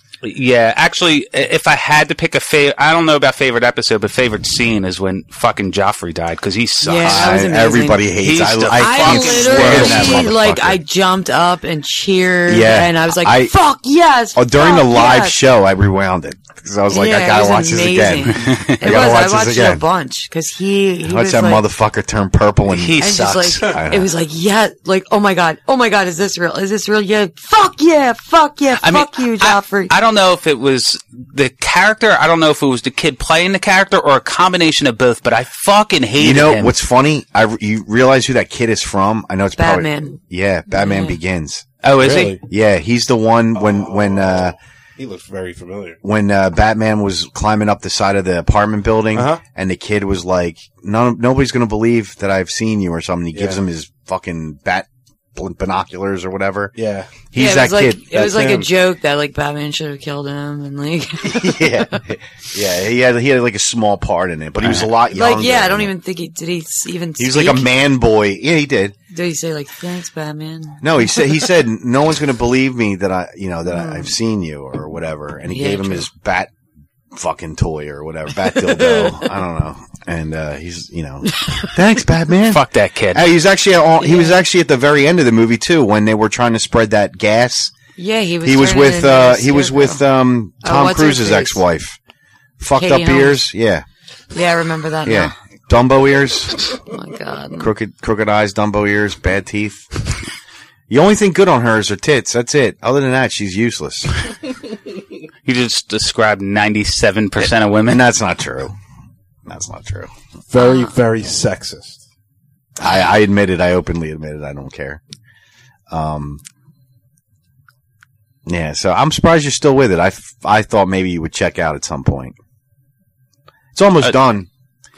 Yeah, actually, i- if I had to pick a favorite, I don't know about favorite episode, but favorite scene is when fucking Joffrey died because he sucks. Yeah. That was I- amazing. everybody hates. He's I, the- I, I can't stand that literally like motherfucker. I jumped up and cheered, Yeah, and I was like, I- "Fuck yes!" Oh, during fuck the live yes. show, I rewound it because I was like, Yeah, I it gotta was watch amazing. this again. it gotta watch was. I this watched it a again. bunch because he, he Watch was that like, motherfucker turn purple and He I was just sucks. I like, know. it was like, yeah, like, oh my god, oh my god, is this real? Is this real? Yeah, fuck yeah, fuck yeah, I mean, fuck you, Joffrey. I, I don't know if it was the character. I don't know if it was the kid playing the character or a combination of both. But I fucking hated You know him. what's funny? I re- you realize who that kid is from? I know it's Batman. probably yeah, Batman Begins. oh, is Really? Oh. he? Yeah, he's the one when when uh, He looks very familiar. when uh, Batman was climbing up the side of the apartment building, Uh-huh. and the kid was like, "No, nobody's gonna believe that I've seen you" or something. He gives Yeah. him his fucking bat bl- binoculars or whatever. Yeah. He's yeah, it was that like, kid. It was That's like him. a joke that like Batman should have killed him and like yeah, yeah. He had he had like a small part in it, but he was a lot younger. like yeah. I don't than- even think he did. He s- even He was like a speak? man boy. Yeah, he did. Did he say like thanks, Batman? No, he said he said no one's going to believe me that I you know that I, I've seen you or whatever, and he Hmm. Yeah, gave him true. his bat fucking toy or whatever bat dildo. I don't know. And uh, he's you know, thanks, Batman. Fuck that kid. Hey, he was actually at all, he was actually at the very end of the movie too when they were trying to spread that gas. Yeah, he was. He was turning with into uh, a he was scarecrow. with um, Oh, Tom what's her Cruise's face? ex-wife. Fucked Katie up Holmes. Uh-huh. ears, yeah, Yeah, I remember that. uh, yeah. Yeah. Dumbo ears, Oh my god. crooked crooked eyes, Dumbo ears, bad teeth. The only thing good on her is her tits. That's it. Other than that, she's useless, You just described 97% of and women. that's not true. That's not true. Very, very sexist. I, I admit it. I openly admit it. I don't care. Um. Yeah, so I'm surprised you're still with it. I, f- I thought maybe you would check out at some point. It's almost Uh, done.